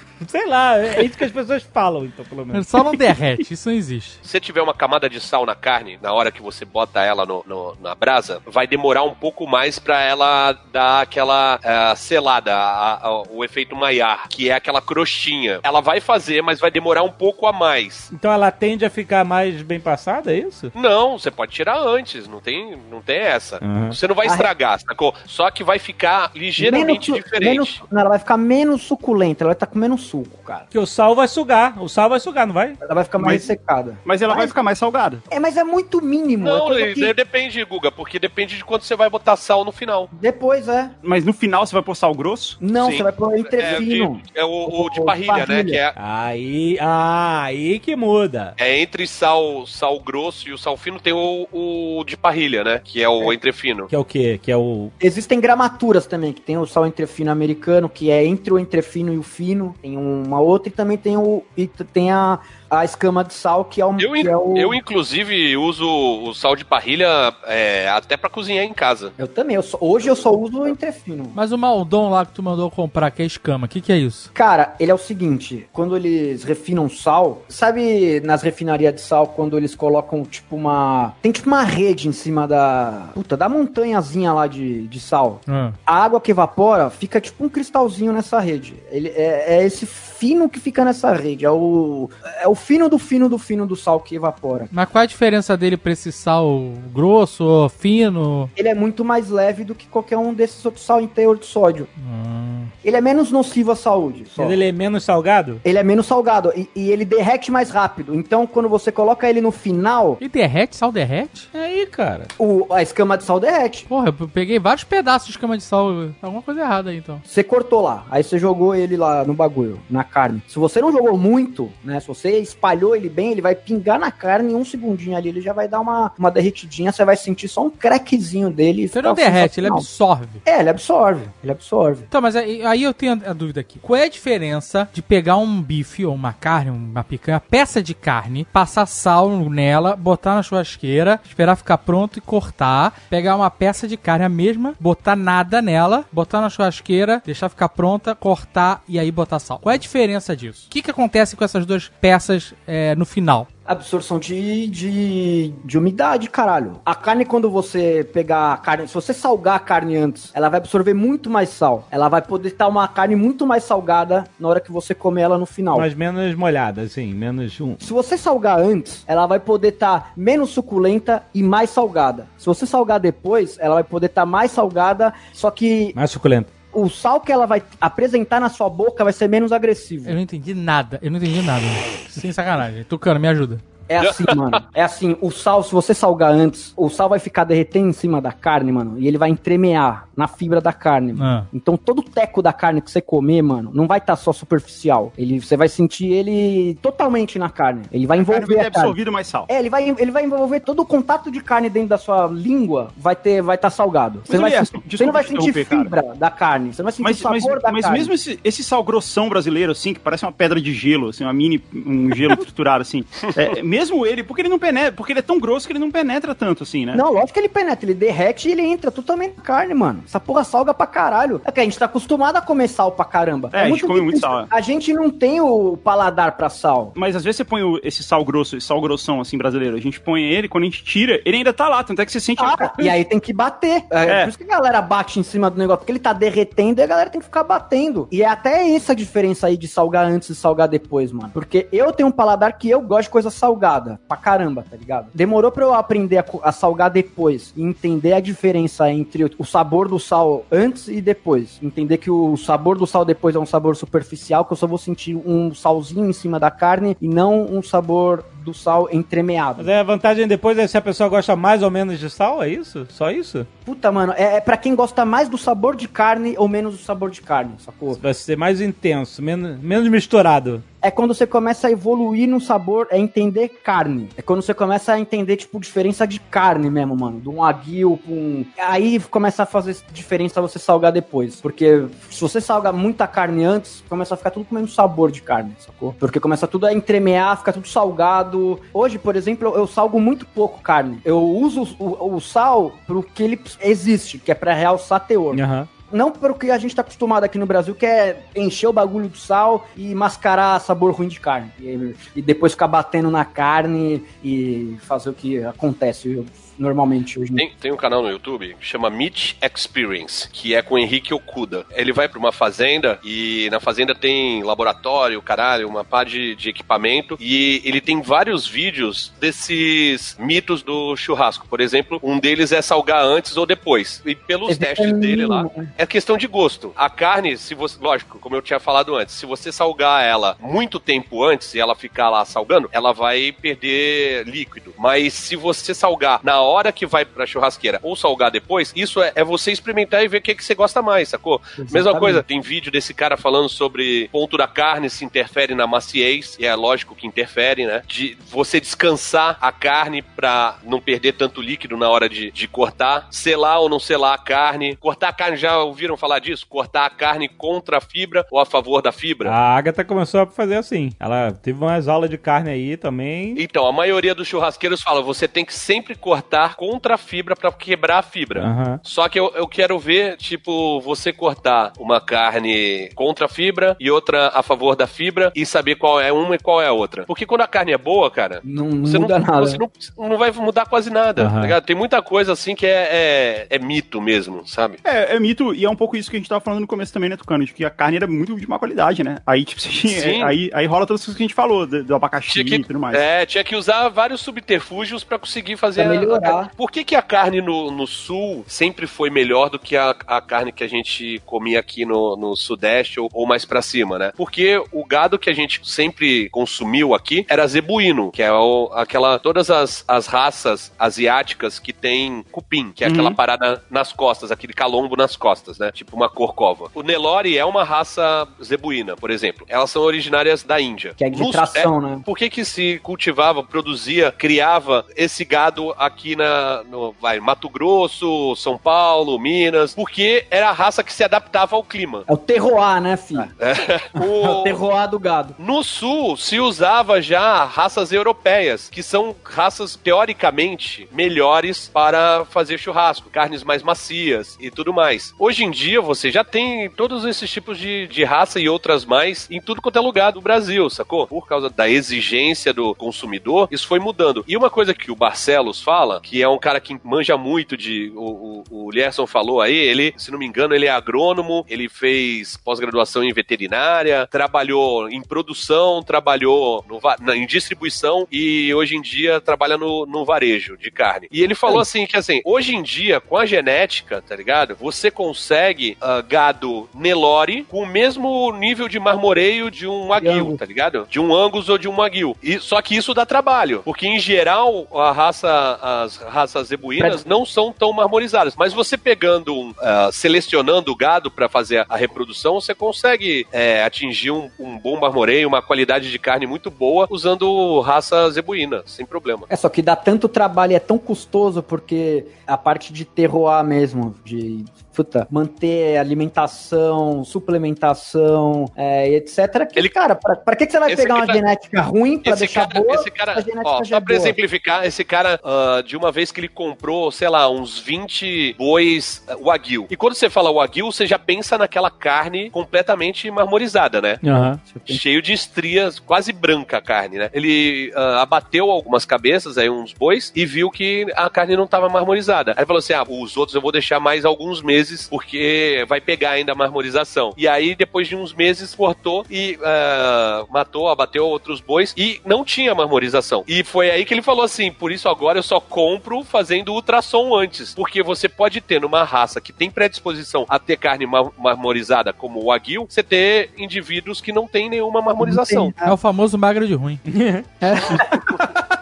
Sei lá, é isso que as pessoas falam, então, pelo menos. sol não derrete, isso não existe. Se você tiver uma camada de sal na carne, na hora que você bota ela no, no- na brasa, vai demorar um pouco mais pra ela dar aquela eh, selada, a- a- o efeito Maillard, que é aquela crostinha. Ela vai fazer, mas vai demorar um pouco a mais. Então ela tende a ficar mais bem passada, é isso? Não, você pode tirar antes, não tem, não tem essa. Uhum. Você não vai estragar, sacou? Só que vai ficar ligeiramente Menos diferente. menos- não, ela vai ficar menos suculenta, ela vai estar com menos suco, cara. Porque o sal vai sugar, o sal vai sugar, não vai? Ela vai ficar mais Mas- ressecada. Mas ela vai ficar mais salgada. É, mas é muito mínimo. é Não, e- que- depende, Guga, porque depende de quanto você vai botar sal no final. Depois, é. Mas no final você vai pôr sal grosso? Não, Sim. você vai pôr É, entrefino. de- é o, o de parrilha, né? Que é, Aí, ah, aí que muda. é entre sal, sal grosso e o sal fino tem o, o de parrilha, né? Que é o entrefino. Que é o quê? Que é o... Existem gramaturas também, que tem o sal entrefino americano, que é entre o entrefino e o fino. Tem uma outra e também tem o e tem a, a escama de sal, que é o, Eu, que é o... eu, inclusive, uso o sal de parrilha é, até pra cozinhar em casa. Eu também. eu só- hoje eu só uso o entrefino. Mas o Maldon lá que tu mandou comprar, que é escama, o que, que é isso? Cara, ele é o seguinte, quando eles refinam sal, sabe nas refinarias de sal, quando eles colocam tipo uma... Tem tipo uma rede em cima da... Puta, da montanhazinha lá de, de sal. Ah. A água que evapora fica tipo um cristalzinho nessa rede. Ele é, é esse fino que fica nessa rede. É o, é o fino do fino do fino do sal que evapora. Mas qual é a diferença dele pra esse sal grosso, ou fino? Ele é muito mais leve do que qualquer um desses outros sal em teor de sódio. Hum. Ele é menos nocivo à saúde. só. Ele é menos salgado? Ele é menos salgado e, e ele derrete mais rápido. Então, quando você coloca ele no final, E derrete? Sal derrete? É aí, cara. o- a escama de sal derrete. Porra, eu peguei vários pedaços de escama de sal. Alguma coisa errada aí, então. Você cortou lá, aí você jogou ele lá no bagulho, na carne. Se você não jogou muito, né? Se você espalhou ele bem, ele vai pingar na carne em um segundinho ali, ele já vai dar uma, uma derretidinha, você vai sentir só um craquezinho dele. Você não derrete, ele absorve. É, ele absorve, ele absorve. Então, mas aí, aí eu tenho a dúvida aqui. Qual é a diferença de pegar um bife ou uma carne, uma picanha, peça de carne, passar sal nela, botar na churrasqueira, esperar ficar pronto e cortar, pegar uma peça de carne a mesma, botar nada nela, botar na churrasqueira, deixar ficar pronta, cortar e aí botar sal. Qual é a diferença disso? O que, que acontece com essas duas peças é, no final? Absorção de, de, de umidade, caralho. A carne, quando você pegar a carne, se você salgar a carne antes, ela vai absorver muito mais sal. Ela vai poder estar uma carne muito mais salgada na hora que você comer ela no final. Mas menos molhada, assim, menos um. Se você salgar antes, ela vai poder estar menos suculenta e mais salgada. Se você salgar depois, ela vai poder estar mais salgada, só que Mais suculento. O sal que ela vai apresentar na sua boca vai ser menos agressivo. Eu não entendi nada. Eu não entendi nada. Sem sacanagem. Tucano, me ajuda. É assim, mano. É assim, o sal, se você salgar antes, o sal vai ficar derretendo em cima da carne, mano, e ele vai entremear na fibra da carne. mano. Ah. Então todo o teco da carne que você comer, mano, não vai estar só superficial. Ele, você vai sentir ele totalmente na carne. Ele vai A carne envolver vai ter a carne. absorvido mais sal. É, ele vai, ele vai envolver todo o contato de carne dentro da sua língua, vai ter, vai estar salgado. Você, Mas, vai Elias, sentir- você não vai sentir interromper, cara. fibra da carne, você não vai sentir Mas, o mas, sabor da mas carne. mesmo esse, esse sal grossão brasileiro, assim, que parece uma pedra de gelo, assim, uma mini, um gelo triturado, assim. é, mesmo ele, porque ele não penetra, porque ele é tão grosso que ele não penetra tanto, assim, né? Não, lógico que ele penetra, ele derrete e ele entra totalmente na carne, mano. Essa porra salga pra caralho. É que a gente tá acostumado a comer sal pra caramba. É, a gente come muito sal, é. A gente não tem o paladar pra sal. Mas às vezes você põe o- esse sal grosso, esse sal grossão, assim, brasileiro, a gente põe ele, quando a gente tira, ele ainda tá lá, tanto é que você sente Ah, e aí tem que bater. É, É. Por isso que a galera bate em cima do negócio, porque ele tá derretendo e a galera tem que ficar batendo. E é até essa a diferença aí de salgar antes e salgar depois, mano. Porque eu tenho um paladar que eu gosto de coisa salgada. Pra caramba, tá ligado? Demorou pra eu aprender a, a salgar depois e entender a diferença entre o sabor do sal antes e depois. Entender que o sabor do sal depois é um sabor superficial, que eu só vou sentir um salzinho em cima da carne e não um sabor do sal entremeado. Mas é a vantagem depois é se a pessoa gosta mais ou menos de sal, é isso? Só isso? Puta, mano, é, é pra quem gosta mais do sabor de carne ou menos do sabor de carne, sacou? Vai ser mais intenso, menos, menos misturado. É quando você começa a evoluir no sabor, é entender carne. É quando você começa a entender, tipo, diferença de carne mesmo, mano. De um aguil com um... Aí começa a fazer diferença você salgar depois. Porque se você salga muita carne antes, começa a ficar tudo com o mesmo sabor de carne, sacou? Porque começa tudo a entremear, fica tudo salgado. Hoje, por exemplo, eu, eu salgo muito pouco carne. Eu uso o, o sal pro que ele existe, que é pra realçar teor. Aham. Não pelo que a gente tá acostumado aqui no Brasil, que é encher o bagulho de sal e mascarar sabor ruim de carne. E, e depois ficar batendo na carne e fazer o que acontece normalmente hoje. Tem, tem um canal no YouTube que chama Meat Experience, que é com o Henrique Okuda. Ele vai pra uma fazenda e na fazenda tem laboratório, caralho, uma pá de, de equipamento e ele tem vários vídeos desses mitos do churrasco. Por exemplo, um deles é salgar antes ou depois. E pelos É testes dele lá, vitamina, é questão de gosto. A carne, se você, lógico, como eu tinha falado antes, se você salgar ela muito tempo antes e ela ficar lá salgando, ela vai perder líquido. Mas se você salgar na hora que vai pra churrasqueira ou salgar depois, isso é, é você experimentar e ver o que, que você gosta mais, sacou? Mesma Exatamente. coisa, tem vídeo desse cara falando sobre ponto da carne se interfere na maciez, e é lógico que interfere, né? De você descansar a carne pra não perder tanto líquido na hora de, de cortar, selar ou não selar a carne. Cortar a carne, já ouviram falar disso? Cortar a carne contra a fibra ou a favor da fibra? A Agatha começou a fazer assim. Ela teve umas aulas de carne aí também. Então, a maioria dos churrasqueiros fala, você tem que sempre cortar contra a fibra pra quebrar a fibra. Aham. Só que eu, eu quero ver, tipo, você cortar uma carne contra a fibra e outra a favor da fibra e saber qual é uma e qual é a outra. Porque quando a carne é boa, cara, Não, não você muda não, nada. Você não, não vai mudar quase nada, Aham. tá? Tem muita coisa assim que é, é, é mito mesmo, sabe? É, é mito, e é um pouco isso que a gente tava falando no começo também, né, Tucano? De que a carne era muito de má qualidade, né? Aí, tipo, Sim. aí, aí rola todas as coisas que a gente falou, do, do abacaxi que- e tudo mais. É, tinha que usar vários subterfúgios pra conseguir fazer Pra a- melhorar. Por que, que a carne no, no sul sempre foi melhor do que a, a carne que a gente comia aqui no, no sudeste ou, ou mais pra cima, né? Porque o gado que a gente sempre consumiu aqui era zebuíno, que é o- aquela todas as, as raças asiáticas que tem cupim, que é aquela parada nas costas, aquele calombo nas costas, né? Tipo uma corcova. O Nelore é uma raça zebuína, por exemplo. Elas são originárias da Índia. Que é de No- tração, né? por que que se cultivava, produzia, criava esse gado aqui na no, vai, Mato Grosso, São Paulo, Minas? Porque era a raça que se adaptava ao clima. É o terroir, né, filho? É o O- terroir do gado. no sul se usava já raças europeias, que são raças teoricamente melhores para fazer churrasco, carnes mais macias e tudo mais. Hoje em dia você já tem todos esses tipos de, de raça e outras mais em tudo quanto é lugar do Brasil, sacou? Por causa da exigência do consumidor, isso foi mudando. E uma coisa que o Barcelos fala, que é um cara que manja muito de. O, o, o Lierson falou aí, ele, se não me engano, ele é agrônomo, ele fez pós-graduação em veterinária, trabalhou em produção, trabalhou no na- em distribuição e hoje em dia trabalha no, no varejo de carne. E ele falou assim que assim, hoje em dia, com a genética, tá ligado? Você consegue ah, gado Nelore com o mesmo nível de marmoreio de um Angus. tá ligado? De um Angus ou de um Wagyu. E, só que isso dá trabalho, porque em geral a raça, as raças zebuínas não são tão marmorizadas. Mas você pegando, um, ah, selecionando o gado para fazer a, reprodução, você consegue é, atingir um, um bom marmoreio, uma qualidade de carne muito boa usando raça zebuína, sem problema. É só que dá tanto trabalho e é tão custoso porque a parte de terroir mesmo, de puta, manter alimentação, suplementação, é, e etc. Que, Ele- cara, pra, pra que, que você vai pegar uma tá- genética ruim pra deixar cara, boa? esse cara, ó, já só pra é boa? exemplificar, esse cara, ah, de uma vez que ele comprou, sei lá, uns 20 bois ah, Wagyu. E quando você fala Wagyu, você já pensa naquela carne completamente marmorizada, né? Aham. Cheio de estrias, quase branca a carne, né? Ele ah, abateu algumas cabeças, aí uns bois, e viu que a carne não estava marmorizada. Aí falou assim: ah, os outros eu vou deixar mais alguns meses, porque vai pegar ainda a marmorização. E aí, depois de uns meses, cortou e ah, matou, abateu outros bois, e não tinha marmorização. E foi aí que ele falou assim: por isso agora eu só compro fazendo ultrassom antes. Porque você pode ter numa raça que tem predisposição a ter carne mar- marmorizada, como o Wagyu, você ter indivíduos que não tem nenhuma marmorização. É o famoso magra de ruim. É,